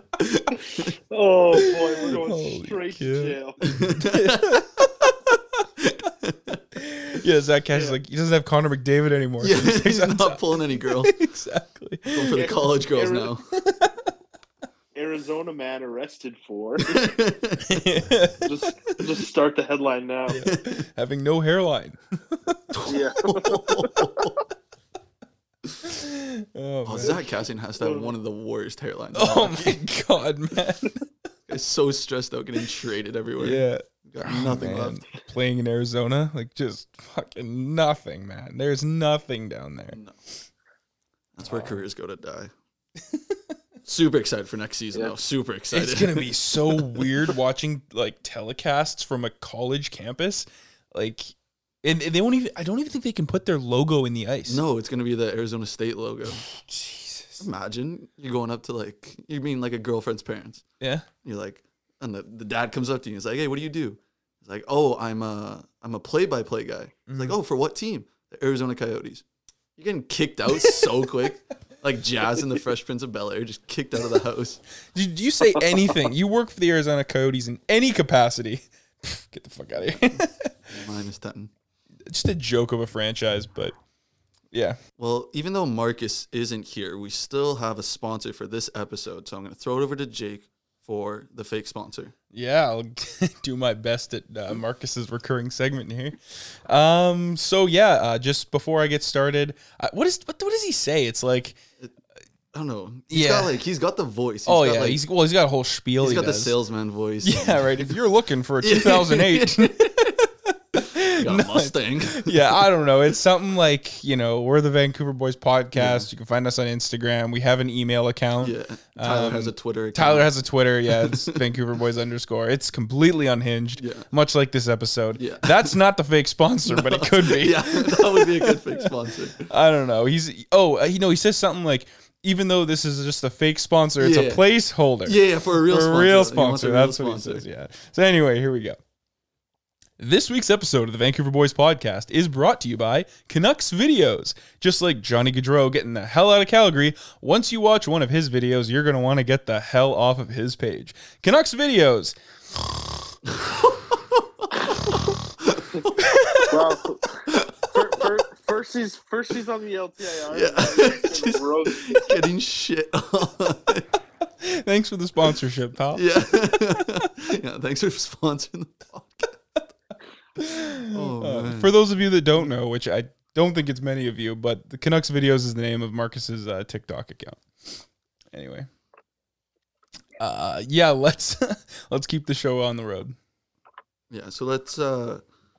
oh boy, we're going Holy straight cow. to jail. Yeah, Zach Cash is like, he doesn't have Connor McDavid anymore. so Yeah, he stays he's on not top. pulling any girl. exactly. Going for the Yeah. college girls Yeah, now. Arizona man arrested for. Having just just start the headline now. no hairline. Yeah. Oh, Oh, man. Zach Cassian has to have one of the worst hairlines. Oh, my god, man. It's so stressed out getting traded everywhere. yeah. Got nothing Man, left. Playing in Arizona, like just fucking nothing, man. There's nothing down there. That's where careers go to die. Super excited for next season Yeah. though. Super excited. It's gonna be so weird watching like telecasts from a college campus, like, and, and they won't even. I don't even think they can put their logo in the ice. No, it's gonna be the Arizona State logo. Jesus. Imagine you're going up to like you mean like a girlfriend's parents. Yeah. You're like, and the, the dad comes up to you. He's like, "Hey, what do you do?" He's like, "Oh, I'm a I'm a play-by-play guy." He's Mm. like, "Oh, for what team?" The Arizona Coyotes. You're getting kicked out so quick, like Jazz and the Fresh Prince of Bel Air, just kicked out of the house. Did you say anything? You work for the Arizona Coyotes in any capacity. Get the fuck out of here. Minus ten. Just a joke of a franchise, but yeah. Well, even though Marcus isn't here, we still have a sponsor for this episode. So I'm gonna throw it over to Jake for the fake sponsor. Yeah, I'll do my best at uh, Marcus's recurring segment here. Um, so yeah, uh, just before I get started, uh, what is what, what does he say? It's like, I don't know. He's Yeah. got like he's got the voice. He's oh got, yeah, like- he's well, he's got a whole spiel. he's he got the does. salesman voice. Yeah, right. If you're looking for a 2008, He's got a Mustang. yeah, I don't know. It's something like you know, we're the Vancouver Boys podcast. You can find us on Instagram. We have an email account. Yeah. Tyler Um, has a Twitter. Account. Tyler has a Twitter. Yeah, it's Vancouver Boys underscore. It's completely unhinged, Yeah. much like this episode. Yeah. That's not the fake sponsor, but it could be. yeah, that would be a good fake sponsor. I don't know. He's oh, uh, you know, he says something like, even though this is just a fake sponsor, it's Yeah. a placeholder. Yeah, yeah, for a real For sponsor. a real He wants sponsor. a real That's what he says. Yeah. So anyway, here we go. This week's episode of the Vancouver Boys Podcast is brought to you by Canucks Videos. Just like Johnny Gaudreau getting the hell out of Calgary, once you watch one of his videos, you're going to want to get the hell off of his page. Canucks Videos. Well, fir- fir- first he's first he's on the LTIR. Yeah. Just, Just- Getting shit on. Thanks for the sponsorship, pal. Yeah. yeah. Thanks for sponsoring the podcast. Oh, man. Uh, For those of you that don't know, which I don't think it's many of you, but the Canucks videos is the name of Marcus's uh, TikTok account. Anyway, uh, yeah, let's let's keep the show on the road. Yeah, so that's uh,